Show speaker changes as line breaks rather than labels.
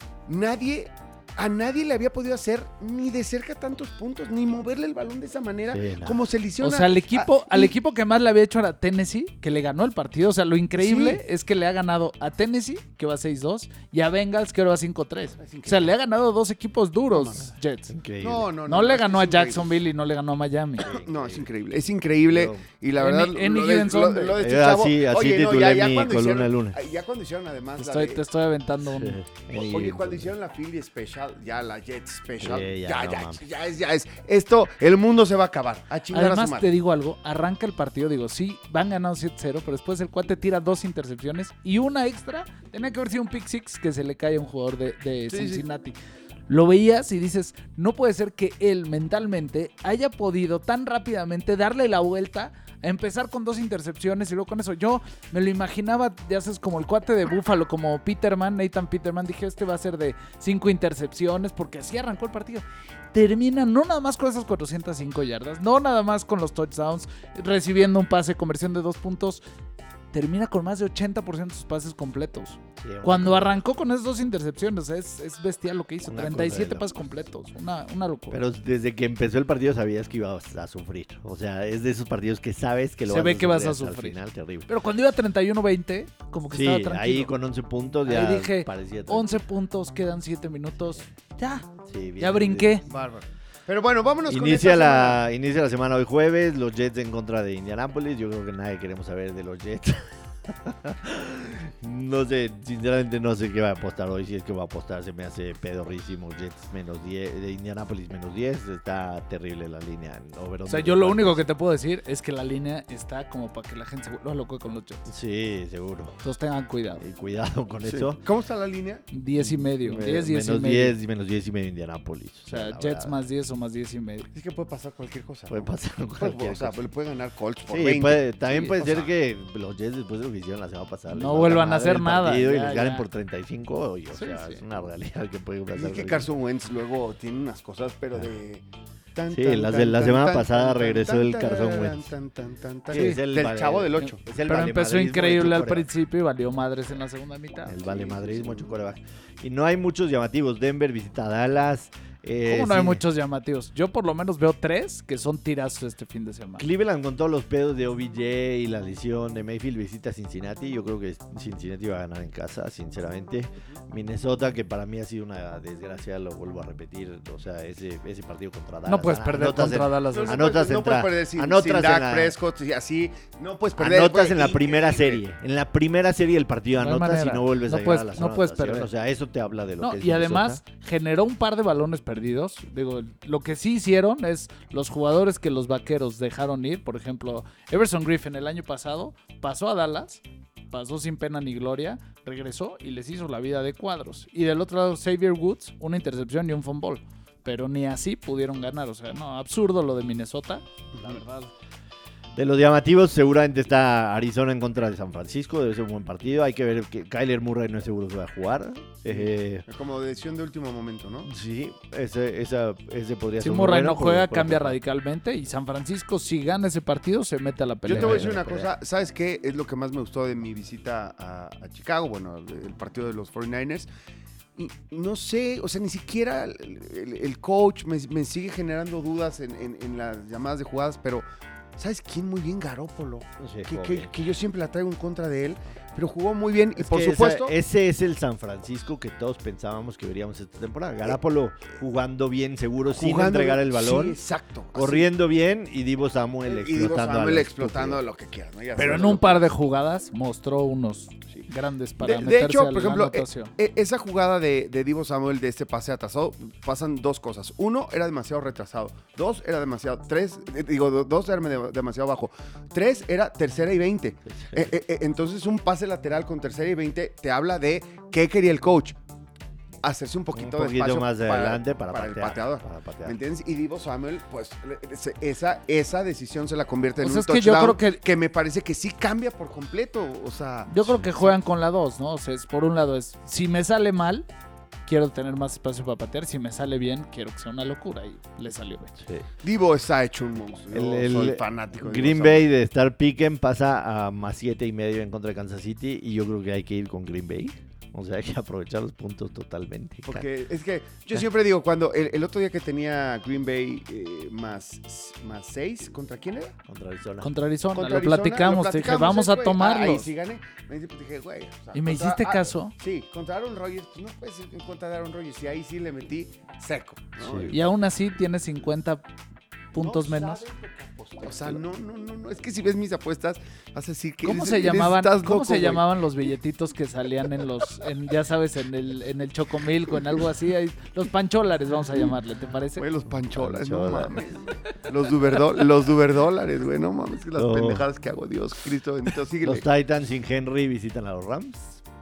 nadie a nadie le había podido hacer ni de cerca tantos puntos, ni moverle el balón de esa manera
Sí, no.
como se le
O
hicieron.
sea, al equipo,
a-
al
y-
equipo que más le había hecho era Tennessee, que le ganó el partido. O sea, lo increíble es que le ha ganado a Tennessee, que va 6-2, y a Bengals, que ahora va 5-3. O sea, le ha ganado dos equipos duros, Jets.
Increíble.
No, no, no.
No le ganó a. Jacksonville y no le ganó a Miami.
No, es increíble. Es increíble.
Yo-
Y la verdad,
any
lo, de, lo- lo de este
Eh,
chavo-
así- así
Oye, no,
titulé
ya, ya
mi
cuando
columna
hicieron,
el lunes.
Ya cuando hicieron además
Te
la
estoy,
de-
te estoy aventando un...
Any
Oye, cuando hicieron la Philly Special, ya la Jet Special,
Sí,
ya,
ya,
ya,
no
ya,
mames.
es, ya es. Esto, el mundo se va a acabar. A chingar a su
Además,
madre.
te digo algo, arranca el partido, digo, sí, van ganando 7-0, pero después el cuate tira dos intercepciones y una extra. Tenía que haber sido un pick six que se le cae a un jugador de, de
Sí, sí.
Cincinnati. Lo veías y dices, no puede ser que él mentalmente haya podido tan rápidamente darle la vuelta a empezar con dos intercepciones y luego con eso. Yo me lo imaginaba, ya sabes, como el cuate de Búfalo, como Peterman, Nathan Peterman. Dije, este va a ser de cinco intercepciones porque así arrancó el partido. Termina no nada más con esas 405 yardas, no nada más con los touchdowns, recibiendo un pase, conversión de dos puntos. Termina con más de 80% de sus pases completos.
Sí,
Cuando
cosa-
arrancó con esas dos intercepciones, es, es bestial lo que hizo.
Una cosa
37
de locos.
pases completos. Una, una locura.
Pero desde que empezó el partido sabías que ibas a sufrir. O sea, es de esos partidos que sabes que lo
Se
vas
ve
a
que vas a sufrir.
final, terrible.
Pero cuando iba 31-20, como que
Sí,
estaba tranquilo.
ahí con 11 puntos
Ahí
ya
dije,
parecía...
11 puntos, quedan 7 minutos. Ya,
Sí, bien,
ya brinqué.
Bárbaro. Pero bueno, vámonos con
Inicia
semana.
la, inicia la semana hoy jueves, los Jets en contra de Indianapolis. Yo creo que nadie queremos saber de los Jets. No sé, sinceramente no sé qué va a apostar hoy. Si es que va a apostar, se me hace pedorrísimo. Jets menos 10, de Indianapolis menos 10. Está terrible la línea. over
O sea, yo lo único que te puedo decir es que la línea está como para que la gente se vuelva loco con los Jets.
Sí, seguro.
Entonces tengan cuidado.
Y cuidado con
Sí.
eso.
¿Cómo está la línea?
10 y medio.
Me-
10, 10 y
menos
medio.
10 y menos 10 y medio Indianapolis.
O sea,
la
Jets
verdad,
más 10 o más 10 y medio.
Es que puede pasar cualquier cosa.
Puede
¿no?
pasar cualquier
o sea,
cosa.
le puede ganar Colts por
Sí,
20.
puede- también
Sí,
puede
o
ser
sea,
que los Jets después de lo que hicieron la semana pasada
No
valga
vuelvan a hacer nada,
partido y
ya,
les ganen
ya.
por 35 y, o
Sí,
sea,
sí.
es una realidad que puede
Y
pasar.
es que Carson Wentz luego tiene unas cosas, pero de... tan,
Sí,
tan,
las
tan,
de la
tan,
semana
tan,
pasada
tan,
regresó
tan,
el Carson Wentz.
tan, tan, tan, tan.
Sí, es el
del
vale-
chavo del 8.
Es el
Pero empezó increíble al principio y valió madres en la segunda mitad.
El valemadrismo hecho coreback. Y no hay muchos llamativos. Denver visita a Dallas. Eh,
¿Cómo no hay muchos llamativos? Yo por lo menos veo tres que son tirazos este fin de semana.
Cleveland con todos los pedos de OBJ y la lesión de Mayfield visita a Cincinnati. Yo creo que Cincinnati va a ganar en casa, sinceramente. Minnesota, que para mí ha sido una desgracia, lo vuelvo a repetir. O sea, ese, ese partido contra Dallas.
No puedes perder
anotas
contra
en-
Dallas.
No, no
Anotas
puedes- no
en
puedes
tra-
perder sin,
anotas
sin
en
Dak
la-
Prescott y así. No puedes perder.
Anotas en la
y-
primera
y-
serie. En la primera serie del partido
No
anotas y no vuelves
No
a
puedes-
llegar a la
no puedes perder.
O sea, eso te habla de lo
No,
que es
y además generó un par de balones perdidos. Digo, lo que sí hicieron es los jugadores que los vaqueros dejaron ir. Por ejemplo, Everson Griffin el año pasado pasó a Dallas, pasó sin pena ni gloria, regresó y les hizo la vida de cuadros. Y del otro lado, Xavier Woods, una intercepción y un fumble. Pero ni así pudieron ganar. O sea, no, absurdo lo de Minnesota. La verdad.
De los llamativos, seguramente está Arizona en contra de San Francisco. Debe ser un buen partido. Hay que ver que Kyler Murray no es seguro que va a jugar. Eh,
Como decisión de último momento, ¿no?
sí, ese, esa, ese podría
Si
ser muy
Murray
bueno
no juega,
por
cambia radicalmente. Y San Francisco, si gana ese partido, se mete a la pelea.
Yo te voy a decir una cosa, ¿sabes qué? Es lo que más me gustó de mi visita a, a Chicago, bueno, el partido de los 49ers. Y no sé, o sea, ni siquiera el, el- el coach me, me sigue generando dudas en, en- en las llamadas de jugadas, pero ¿sabes quién muy bien? Garópolo.
Sí,
Que,
joven.
que- que yo siempre la traigo en contra de él, pero jugó muy bien y
Es
por
esa-
supuesto...
ese es el San Francisco que todos pensábamos que veríamos esta temporada. Garapolo jugando bien, seguro, sin entregar el
Sí,
balón.
exacto. así.
corriendo bien y Divo Samuel
Y Divo
explotando. a
Samuel
lo
explotando lo que quieras. ¿no?
Pero en un par de jugadas mostró unos
Sí.
grandes para
De, de
meterse
hecho,
a
por ejemplo, eh,
anotación.
e- esa jugada de, de Divo Samuel de este pase atrasado, pasan dos cosas. Uno, era demasiado retrasado. Dos, era demasiado. Tres, eh, digo, do- dos era de- demasiado bajo. Tres, era tercera y veinte. Eh, entonces, un pase lateral con tercera y veinte te habla de qué quería el coach. Hacerse un poquito,
un
de
poquito
espacio
más de adelante para,
el
patear,
pateador.
para patear.
¿Me entiendes? Y Divo Samuel, pues, esa, esa decisión se la convierte en
O sea,
un
es que yo creo que-
me parece que sí cambia por completo. O sea,
Yo creo que juegan con la 2, ¿no? O sea, es, por un lado es, si me sale mal, quiero tener más espacio para patear. Si me sale bien, quiero que sea una locura. Y le salió bien.
Sí.
Divo está hecho un monstruo. Yo
El- el
soy fanático Divo
Green. Bay de estar piquen pasa a más siete y medio en contra de Kansas City y yo creo que hay que ir con Green Bay. O sea, hay que aprovechar los puntos totalmente.
Porque es que yo siempre digo, cuando el, el otro día que tenía Green Bay eh, más, más seis, ¿contra quién era?
Contra Arizona.
Contra Arizona,
Contra
lo
Arizona,
platicamos,
lo
te dije,
platicamos,
vamos a
güey.
tomarlos.
Ahí sí gané. Me pues dije, güey. o sea,
¿Y me hiciste
ah,
caso?
Sí, contra Aaron Rodgers, pues no puedes ir en contra de Aaron Rodgers. Y ahí sí le metí seco. ¿no?
Sí.
Y aún así tiene 50 puntos
No
menos.
sabes lo. O sea, no, no, no, no. Es que si ves mis apuestas, vas a decir que.
¿Cómo
eres-
se llamaban? ¿Cómo
loco,
se
güey.
llamaban los billetitos que salían en los, en, ya sabes, en el, en el chocomilco, en algo así? ahí- los pancholares, vamos a llamarle, ¿te parece?
Güey, los pancholas, no mames. Los duberdó- los duberdólares, güey, no mames. que Las
No.
pendejadas que hago, Dios Cristo bendito. Síguele.
Los Titans sin Henry visitan a los Rams.